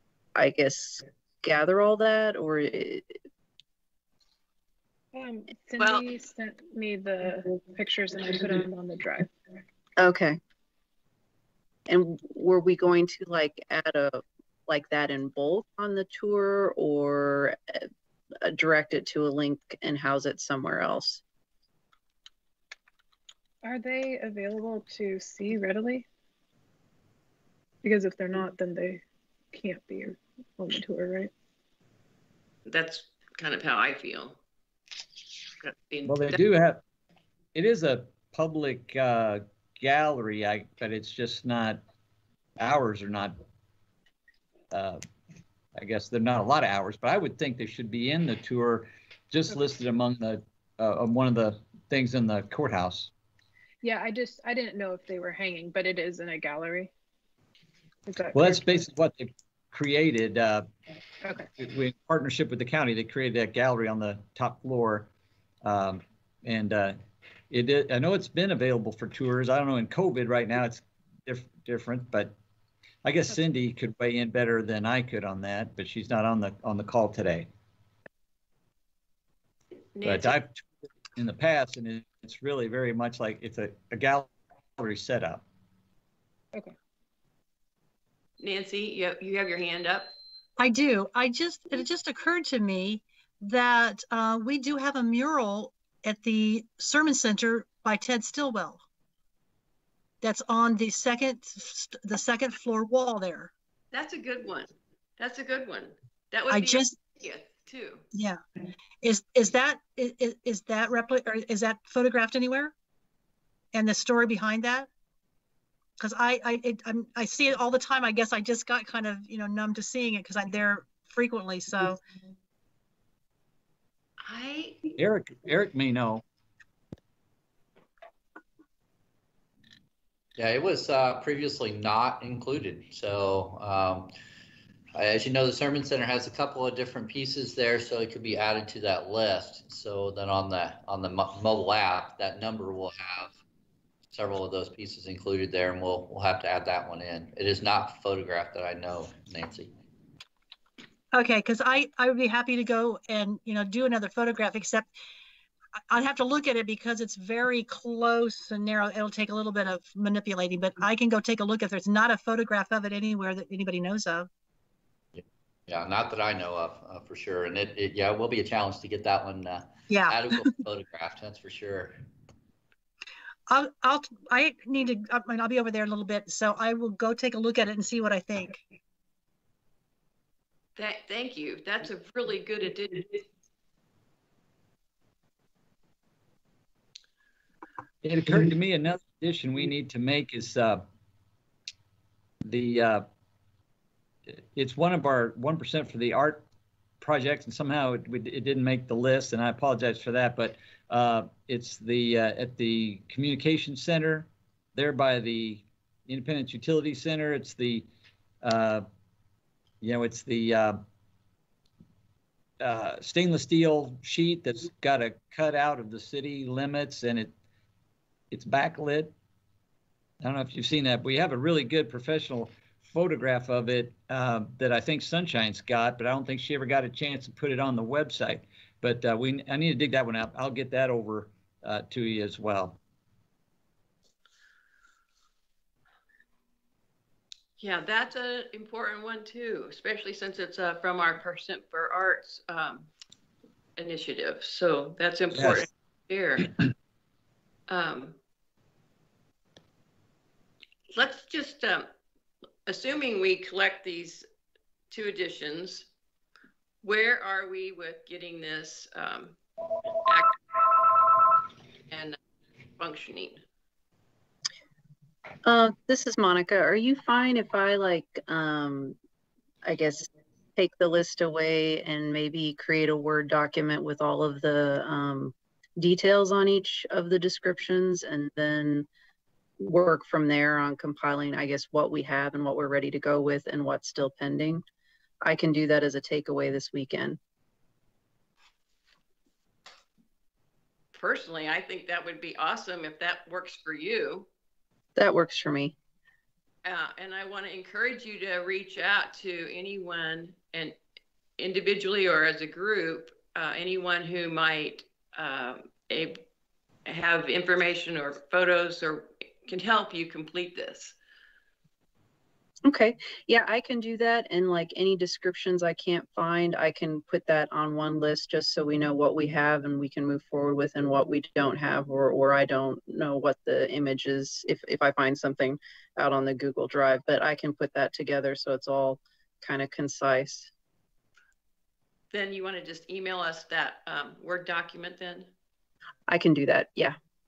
I guess, gather all that, or it, Um, Well- Cindy sent me the pictures and I put them on the drive. Okay. And were we going to like add a like that in bulk on the tour or direct it to a link and house it somewhere else? Are they available to see readily? Because if they're not, then they can't be on the tour, right? That's kind of how I feel. Well, they do have, it is a public uh, gallery, I, but it's just not, hours are not, uh, I guess they're not a lot of hours, but I would think they should be in the tour, just listed among the, uh, one of the things in the courthouse. Yeah, I just, I didn't know if they were hanging, but it is in a gallery. That Well, that's basically what they created. uh, Okay. we in partnership with the county, they created that gallery on the top floor. Um, and, uh, it, i- I know it's been available for tours. I don't know in COVID right now, it's diff- different, but I guess Cindy could weigh in better than I could on that, but she's not on the, on the call today. But I've in the past and it- it's really very much like it's a, a gallery setup. Okay. Nancy, you, you have your hand up? I do. I just, it just occurred to me that uh, we do have a mural at the Sermon Center by Ted Stillwell. That's on the second, the second floor wall there. That's a good one. That's a good one. That would I be just, yeah, too. yeah. Is, is that, is, is that repli, or is that photographed anywhere? And the story behind that? Because I, I, it, I'm, I see it all the time. I guess I just got kind of, you know, numb to seeing it because I'm there frequently. So I, Eric, Eric may know. Yeah, it was uh, previously not included. So, um, as you know, the Sermon Center has a couple of different pieces there, so it could be added to that list. So then on the on the mobile app, that number will have several of those pieces included there, and we'll we'll have to add that one in. It is not photographed that I know, Nancy. Okay, because I, I would be happy to go and, you know, do another photograph, except I- I'd have to look at it because it's very close and narrow. It'll take a little bit of manipulating, but I can go take a look if there's not a photograph of it anywhere that anybody knows of. Yeah, not that I know of uh, for sure. And it, it yeah, it will be a challenge to get that one uh, Yeah, adequately photographed. That's for sure. I'll, I'll, I need to, I mean, I'll be over there in a little bit, so I will go take a look at it and see what I think. that, thank you. That's a really good addition. It occurred to me another addition we need to make is uh, the uh, it's one of our one percent for the art projects, and somehow it, it didn't make the list, and I apologize for that. But uh, it's the uh, at the communication center there by the Independence Utility Center. It's the uh, you know it's the uh, uh, stainless steel sheet that's got a cutout of the city limits, and it it's backlit. I don't know if you've seen that. But we have a really good professional photograph of it uh, that I think Sunshine's got, but I don't think she ever got a chance to put it on the website. But uh, we, I need to dig that one up. I'll get that over uh, to you as well. Yeah, that's an important one too, especially since it's uh, from our Percent for Arts um, initiative. So that's important here. Um, let's just, um, assuming we collect these two editions, where are we with getting this um, act- and functioning? Uh, this is Monica. Are you fine if I like, um, I guess, take the list away and maybe create a Word document with all of the um, details on each of the descriptions and then work from there on compiling, I guess, what we have and what we're ready to go with and what's still pending? I can do that as a takeaway this weekend. Personally, I think that would be awesome if that works for you. That works for me. Uh, and I want to encourage you to reach out to anyone and individually or as a group, uh, anyone who might um, a, have information or photos or can help you complete this. Okay. Yeah, I can do that. And like any descriptions I can't find, I can put that on one list just so we know what we have and we can move forward with and what we don't have or or I don't know what the image is if, if I find something out on the Google Drive. But I can put that together so it's all kind of concise. Then you want to just email us that um, Word document then? I can do that. Yeah.